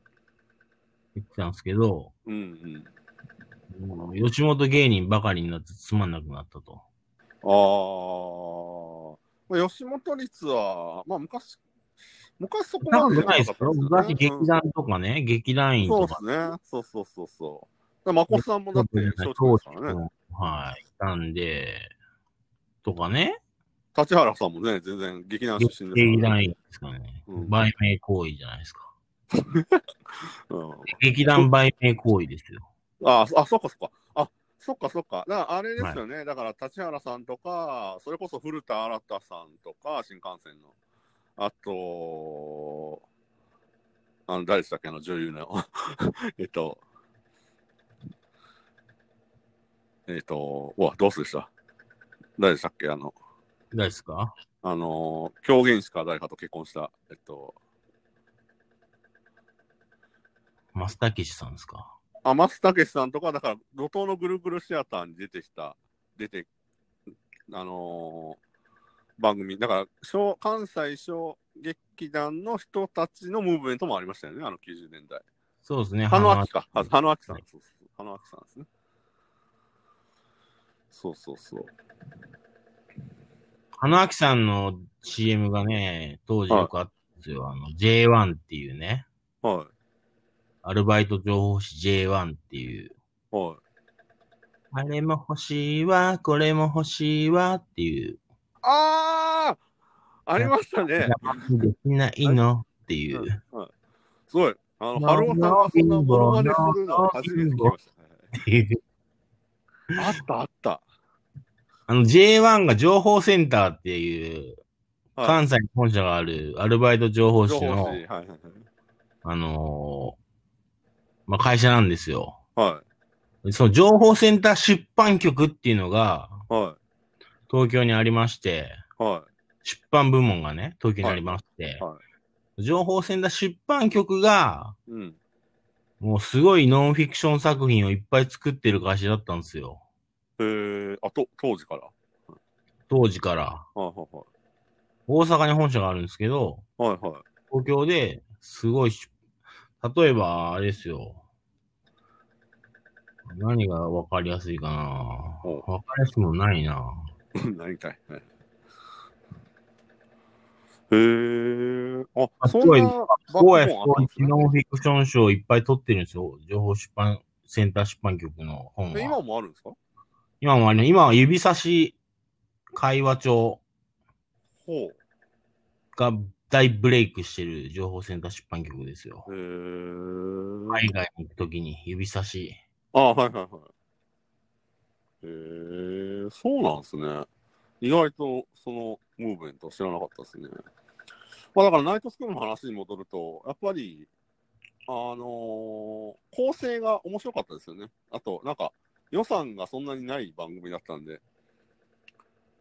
言ってたんですけど、うんうん。もう吉本芸人ばかりになってつまんなくなったと。あーまあ、吉本率は、まあ昔、昔そこなまんでかないですよ。昔劇団団とかね、劇団員そうとでかす。ね。そうそうそうそう。だから誠さんもだって、そ承う知ですからね。はい、いたんで、とかね、立原さんもね、全然劇団出身です劇から団ね。員ですかね。うん売名行為じゃないですか。うん劇団売名行為ですよ。ああ、そっかそっか。あ、そっかそっか。だからあれですよね。だから、立原さんとか、それこそ古田新太さんとか、新幹線の。あと、あの、誰でしたっけあの、女優の。 えっと、えっと、うわ、どうするでした誰でしたっけあの、誰ですかあのー、狂言師か誰かと結婚した。えっと、マスタケシさんですかあ、松たけしさんとか、だから、怒涛のぐるぐるシアターに出てきた、出て、あのー番組、だから小、関西小劇団の人たちのムーブメントもありましたよね、あの90年代。そうですね。羽野花明輪か、あ羽野明さん、そうそう、羽野明さんですね。そうそうそう。花明さんの CM がね、当時よくあったんですよ。あの、J1 っていうね、はアルバイト情報誌 J1 っていう。い、はい。あれも欲しいわ、これも欲しいわっていう。あーありましたね。我慢できないのっていう。すごい。あの、な春尾さんはそんなモノマネするの初めて聞きましたね。っていうあったあった。 あの J1 が情報センターっていう、はい関西に本社があるアルバイト情報誌情の報、誌はいはいはい。あのーまあ、会社なんですよ。はその情報センター出版局っていうのがい。はい。東京にありまして、は出版部門がね、東京にありまして、はいは情報センター出版局が、い。うん。もうすごいノンフィクション作品をいっぱい作ってる会社だったんですよ。えー、あと、当時から。当時から。はいは大阪に本社があるんですけど、いはい。はいはい。東京ですごいし、例えば、あれですよ。何がわかりやすいかなおわかりやすくもないな何かい。はいへえー、あ、あそすんごいなバックボ大ー谷ンあったんで光す一ねノンフィクション賞をいっぱい取ってるんですよ。情報出版、センター出版局の本えは。今もあるんですか今もあれ、今は指差し会話帳ほう。が大ブレイクしてる情報センター出版局ですよへえ。ー。海外に行くときに指差し。あ、はいはいはい。へえー、そうなんですね。意外とそのムーブメント知らなかったですね。まあ、だからナイトスクールの話に戻ると、やっぱり、あのー構成が面白かったですよね。あと、なんか、予算がそんなにない番組だったんで、